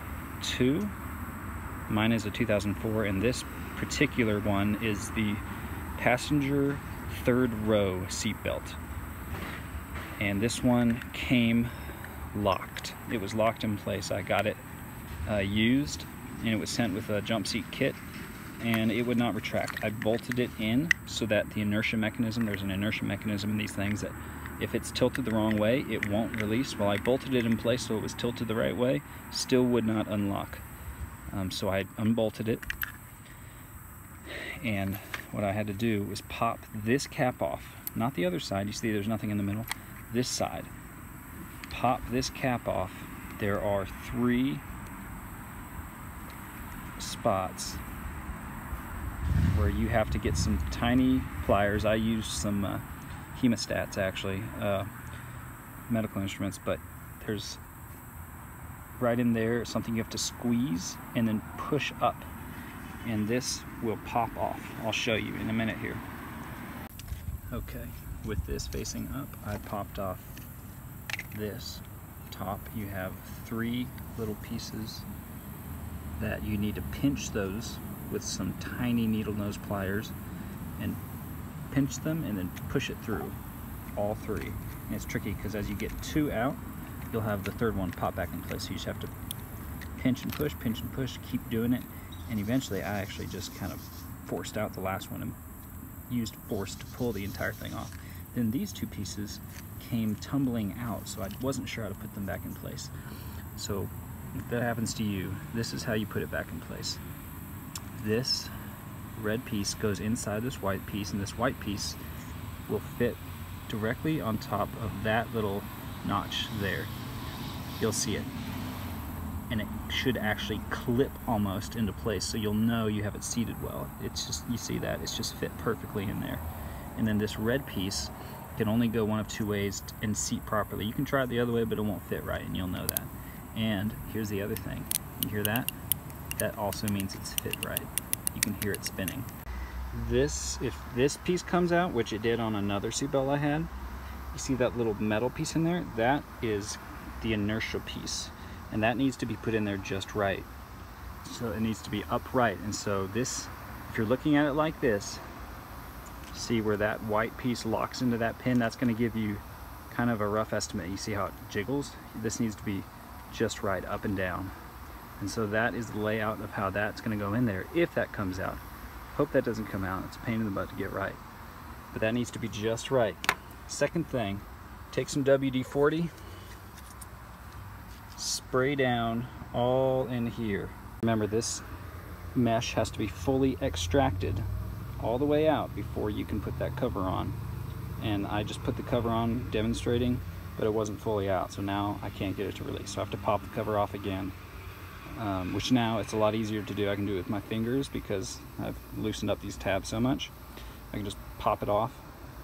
2. Mine is a 2004 and this particular one is the passenger third row seatbelt. And this one came locked. It was locked in place. I got it uh, used and it was sent with a jump seat kit and it would not retract. I bolted it in so that the inertia mechanism, there's an inertia mechanism in these things that if it's tilted the wrong way, it won't release. Well, I bolted it in place so it was tilted the right way, still would not unlock. Um, so I unbolted it and what I had to do was pop this cap off, not the other side, you see there's nothing in the middle, this side. Pop this cap off. There are three spots where you have to get some tiny pliers. I use some uh, hemostats actually, uh, medical instruments, but there's right in there something you have to squeeze and then push up and this will pop off. I'll show you in a minute here. Okay, with this facing up, I popped off this top. You have three little pieces that you need to pinch those with some tiny needle nose pliers and pinch them and then push it through all three. And it's tricky because as you get two out, you'll have the third one pop back in place. So you just have to pinch and push, pinch and push, keep doing it. And eventually I actually just kind of forced out the last one and used force to pull the entire thing off. Then these two pieces came tumbling out, so I wasn't sure how to put them back in place. So if that happens to you, this is how you put it back in place. This red piece goes inside this white piece, and this white piece will fit directly on top of that little notch there. You'll see it. And it should actually clip almost into place, so you'll know you have it seated well. It's just, you see that, it's just fit perfectly in there. And then this red piece can only go one of two ways and seat properly. You can try it the other way, but it won't fit right, and you'll know that. And here's the other thing. You hear that? That also means it's fit right. You can hear it spinning. This, if this piece comes out, which it did on another seatbelt I had, you see that little metal piece in there? That is the inertial piece. And that needs to be put in there just right. So it needs to be upright. And so this, if you're looking at it like this, see where that white piece locks into that pin, that's gonna give you kind of a rough estimate. You see how it jiggles? This needs to be just right up and down. And so that is the layout of how that's gonna go in there if that comes out. Hope that doesn't come out. It's a pain in the butt to get right. But that needs to be just right. Second thing, take some WD-40, spray down all in here. Remember this mesh has to be fully extracted all the way out before you can put that cover on. And I just put the cover on demonstrating but it wasn't fully out. So now I can't get it to release. So I have to pop the cover off again, um, which now it's a lot easier to do. I can do it with my fingers because I've loosened up these tabs so much. I can just pop it off,